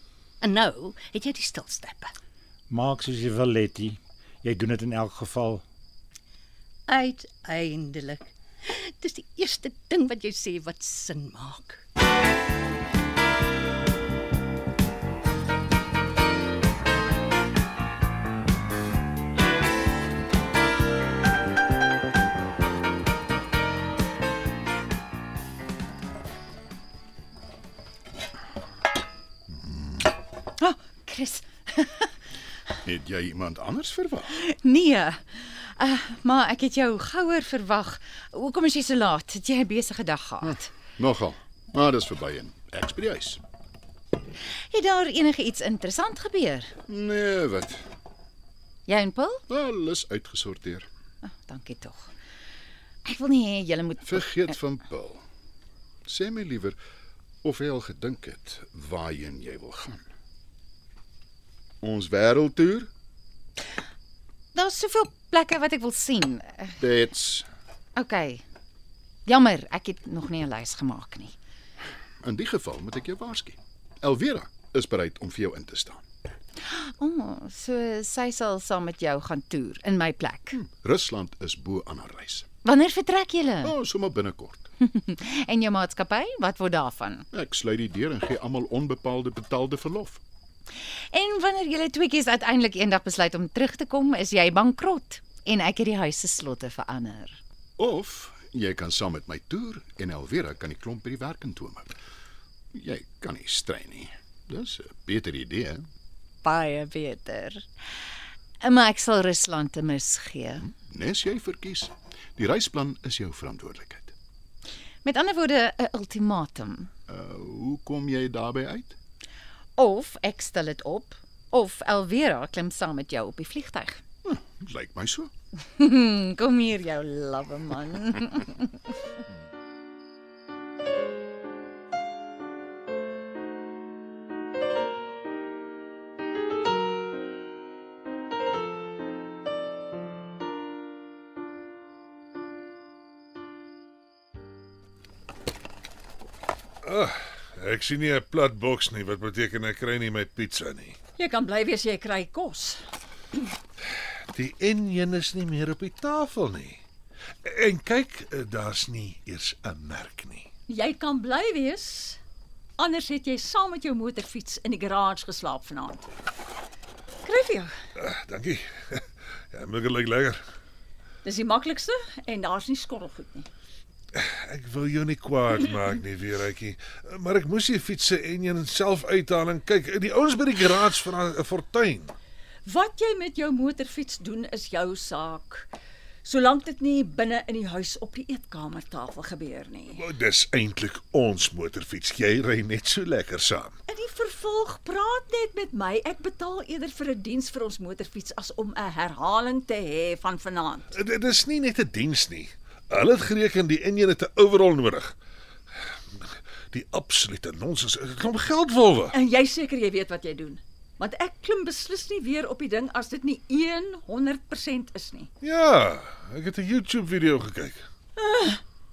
En nou het jy die stilstappe. Maak soos jy wil, Letty. Jy doen dit in elk geval. Uiteindelik. Dis die eerste ding wat jy sê wat sin maak. O, oh, Chris. Het jy iemand anders verwag? Nee. Uh, maar ek het jou gouer verwag. Hoekom is jy so laat? Het jy 'n besige dag gehad? Nogal. Maar dis verby en ek's by die huis. Het daar enige iets interessant gebeur? Nee, wat? Jy en Paul? Alles uitgesorteer. Oh, dankie Ah, tog. Ek wil nie hê julle moet Vergeet van Paul. Sê my liewer of jy al gedink het waarheen jy wil gaan. Ons wêreldtoer? Daar's soveel plekke wat ek wil sien. Dit's OK. Jammer, ek het nog nie 'n lys gemaak nie. in die geval moet ek jou waarsku. Elvira is bereid om vir jou in te staan. O, oh, so sy sal saam met jou gaan toer in my plek. Rusland is bo aan haar reis. Hm. Wanneer vertrek julle? Nou, oh, sommer binnekort. En jou maatskappy, wat word daarvan? Ek sluit die deur en gee almal onbepaalde betaalde verlof. En wanneer julle tweeetjies uiteindelik eendag besluit om terug te kom, is jy bankrot en ek het die huis se slotte verander. Of jy kan saam met my toer en Elvira kan die klomp by die werk intome. Jy kan nie strei nie. Dis 'n beter idee. hè? Baie beter. Maar ek sal Rusland te mis gee. Nes jy verkies. Die reisplan is jou verantwoordelikheid. Met ander woorde 'n ultimatum. Uh, hoe kom jy daarby uit? Of ek stel dit op of Elvira klim saam met jou op die vliegtyg. Mm, Hm, lyk my so. Kom hier jou lawwe man. Ek sien nie 'n plat boks nie, wat beteken ek kry nie my pizza nie. Jy kan bly wees jy kry kos. Die enjin is nie meer op die tafel nie. En kyk, eh, daar's nie eers 'n merk nie. Jy kan bly wees. Anders het jy saam met jou motorfiets in die garage geslaap vanaand. Kry vir jou. Ah, dankie. Ja, moet lyk lekker. Dis die maklikste en daar's nie skorrelgoed nie. Ek wil jou nie kwaad maak nie, Weeretjie, maar ek moes die fiets se enjin self uithaal en kyk, die ouens by die garage vra 'n fortuin. Wat jy met jou motorfiets doen is jou saak. Solank dit nie binne in die huis op die eetkamertafel gebeur nie. Wel, Dis eintlik ons motorfiets. Jy ry net so lekker saam. In die vervolg praat net met my. Ek betaal eerder vir 'n diens vir ons motorfiets as om 'n herhaling te hê van vanaand. Dit is nie net 'n diens nie. Hulle het gereken die enjin het 'n overhaul nodig. Die absolute nonsens. Dit klomp geld wolwe. En jy seker jy weet wat jy doen. Want ek klim beslis nie weer op die ding as dit nie 100% is nie. Ja, ek het 'n YouTube video gekyk.